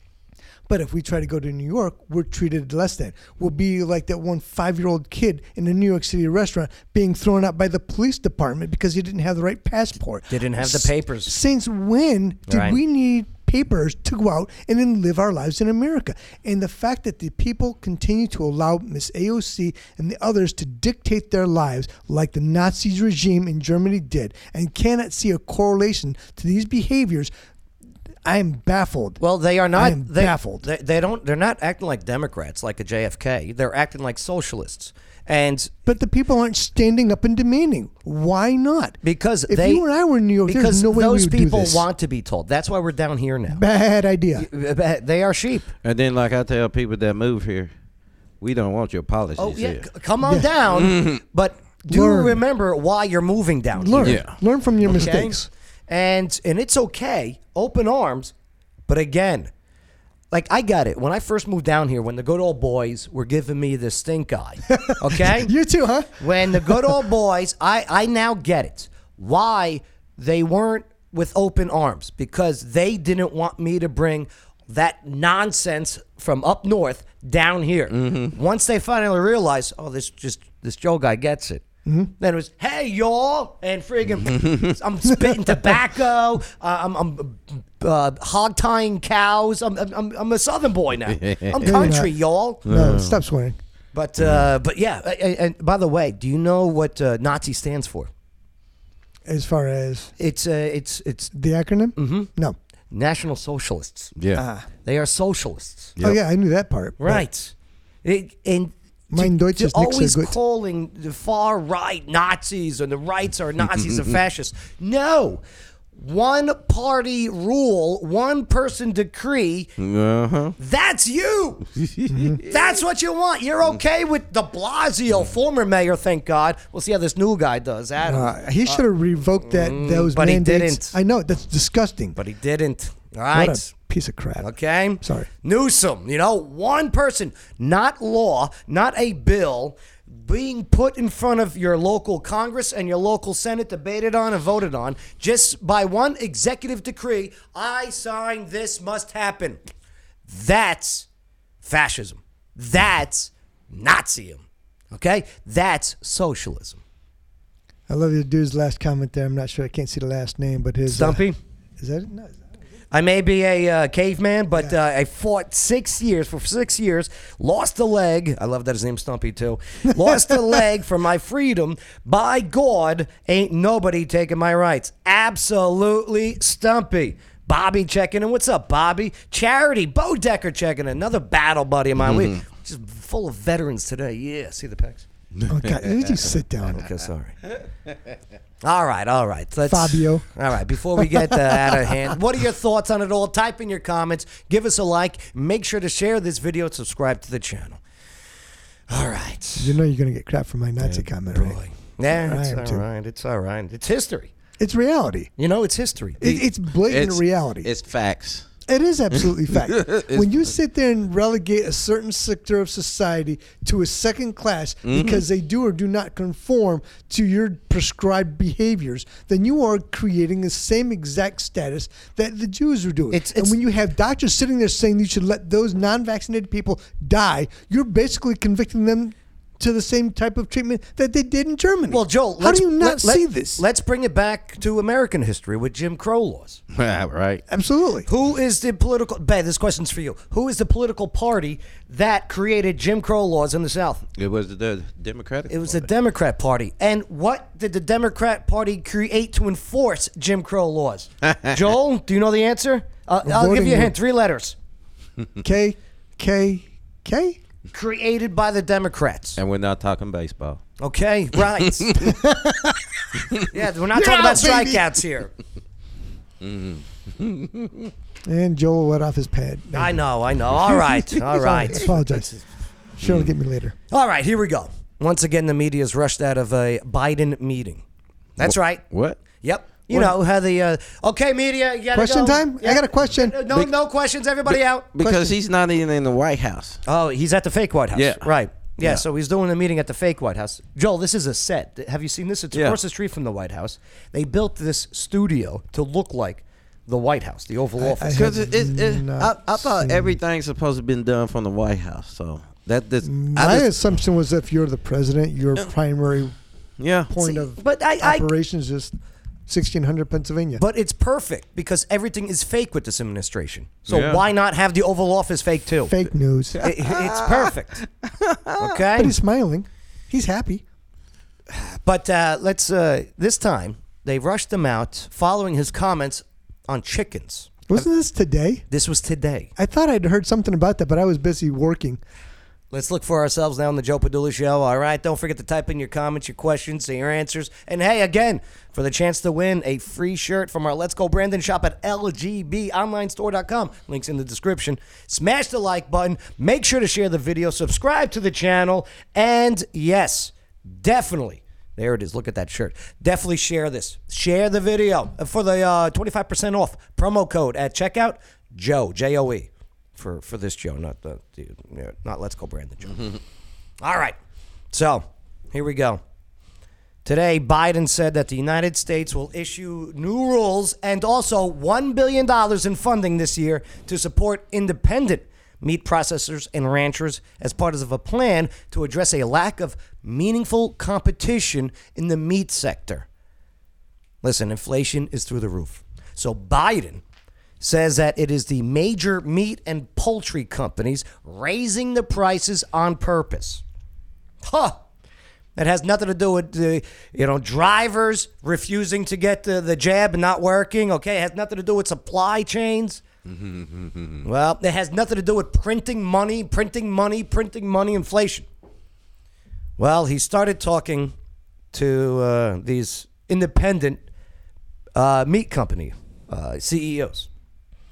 But if we try to go to New York, we're treated less than. We'll be like that one five year old kid in a New York City restaurant being thrown out by the police department because he didn't have the right passport. Didn't have the S- papers. Since when did Right. we need papers to go out and then live our lives in America? And the fact that the people continue to allow Miss AOC and the others to dictate their lives like the Nazi regime in Germany did and cannot see a correlation to these behaviors, I am baffled. Well, they are I not am they, baffled. They, they don't. They're not acting like Democrats, like a JFK. They're acting like socialists, and but the people aren't standing up and demanding. Why not? because if they, you and I were in New York, because there's no way we those would people do this. want to be told. That's why we're down here now. Bad idea. They are sheep. And then, like I tell people that move here, we don't want your policies Oh yeah, here. c- come on down. But do Learn. remember why you're moving down. Learn. here, Yeah. Learn from your okay? mistakes. And and it's okay. Open arms, but again, like I got it. When I first moved down here, when the good old boys were giving me the stink eye, okay? You too, huh? when the good old boys, I, I now get it why they weren't with open arms because they didn't want me to bring that nonsense from up north down here. Once they finally realized, oh, this just this Joe guy gets it. Then it was, hey y'all, and friggin', I'm spitting tobacco. Uh, I'm, I'm uh, hog tying cows. I'm, I'm, I'm a southern boy now. I'm country, y'all. No, stop swearing. But uh, but yeah, a- a- and by the way, do you know what uh, Nazi stands for? As far as It's uh, it's it's the acronym? Mm-hmm. No. National Socialists. Yeah. Uh-huh. They are socialists, Oh yeah, I knew that part. but right? It, and to- Mein Deutsch to ist nicht so always gut. calling the far right Nazis and the rights are Nazis and fascists. No, one party rule, one person decree. Uh-huh. That's you. That's what you want. You're okay with De Blasio, former mayor. Thank God. We'll see how this new guy does. Adam. Uh, he should have revoked that those mm, but he mandates. didn't. I know that's disgusting. But he didn't. All what right. a piece of crap. Okay. Sorry. Newsom, you know, one person, not law, not a bill, being put in front of your local Congress and your local Senate, debated on and voted on, just by one executive decree. I signed this must happen. That's fascism. That's Nazism. Okay? That's socialism. I love the dude's last comment there. I'm not sure. I can't see the last name, but his uh, Stumpy? is that it? No, is that- I may be a uh, caveman, but uh, I fought six years for six years. Lost a leg. I love that his name's Stumpy too. Lost a leg for my freedom. By God, ain't nobody taking my rights. Absolutely, Stumpy. Bobby checking in. What's up, Bobby? Charity Bo Decker checking in. Another battle buddy of mine. We just full of veterans today. Yeah, see the pics. Oh God! Did you sit down? Okay, sorry. All right, all right. Let's, Fabio. All right, before we get uh, out of hand, what are your thoughts on it all? Type in your comments, give us a like, make sure to share this video, and subscribe to the channel. All right. You know you're gonna get crap for my Nazi comment, right? Yeah, I am it's all too. right. It's all right. It's history. It's reality. You know, it's history. It, it's blatant reality. It's facts. It is absolutely fact. when you sit there and relegate a certain sector of society to a second class because they do or do not conform to your prescribed behaviors, then you are creating the same exact status that the Jews were doing. It's- and it's- when you have doctors sitting there saying you should let those non-vaccinated people die, you're basically convicting them to the same type of treatment that they did in Germany. Well, Joel, how let's, do you not let- see let- this? Let's bring it back to American history with Jim Crow laws. right. absolutely. Who is the political? Ben, this question's for you. Who is the political party that created Jim Crow laws in the South? It was the, the Democratic. It was the Party. Democrat Party. And what did the Democrat Party create to enforce Jim Crow laws? Joel, do you know the answer? Uh, I'll give voting you a with- hint. Three letters. K, K, K. Created by the Democrats. and we're not talking baseball. Okay, right. yeah, we're not talking Yeah, about baby. strikeouts here. And Joel let off his pad. I know, I know. All right, all I right. Hmm. apologize. She'll get me later. All right, here we go. Once again, the media's rushed out of a Biden meeting. That's right. What? Yep. You know how the uh, okay media. You gotta Question go. time? I Yeah. got a question. No, no questions. Everybody out. Because he's not even in the White House. Oh, he's at the fake White House. Yeah. Right. Yeah, Yeah. so he's doing a meeting at the fake White House. Joel, this is a set. Have you seen this? It's Yeah. across the street from the White House. They built this studio to look like the White House, the Oval Office. I- Because it, it, it, I, Not I thought seen- everything's supposed to have been done from the White House. So that this, My I just, assumption was if you're the president, your primary yeah. point of but I- I- operations is 1600 Pennsylvania. But it's perfect because everything is fake with this administration. So Yeah. why not have the Oval Office fake too? fake news. It- it's perfect. Okay. But he's smiling. He's happy. But uh, let's uh, this time they rushed him out following his comments on chickens. Wasn't this today? This was today. I thought I'd heard something about that, but I was busy working. Let's look for ourselves now on the Joe Padula Show. All right, don't forget to type in your comments, your questions, and your answers. And hey, again, for the chance to win a free shirt from our Let's Go Brandon shop at lgbonlinestore.com. Links in the description. Smash the like button. Make sure to share the video. Subscribe to the channel. And yes, definitely. There it is. Look at that shirt. Definitely share this. Share the video for the uh, 25% off promo code at checkout. Joe, J O E for for this Joe, not the, the yeah, not Let's Go Brandon Joe. All right, so here we go. Today, Biden said that the United States will issue new rules and also one billion dollars in funding this year to support independent meat processors and ranchers as part of a plan to address a lack of meaningful competition in the meat sector. Listen, inflation is through the roof. So Biden says that it is the major meat and poultry companies raising the prices on purpose. Huh. That has nothing to do with the you know drivers refusing to get the, the jab and not working. Okay, it has nothing to do with supply chains. well, it has nothing to do with printing money, printing money, printing money, inflation. Well, he started talking to uh, these independent uh, meat company uh, CEOs.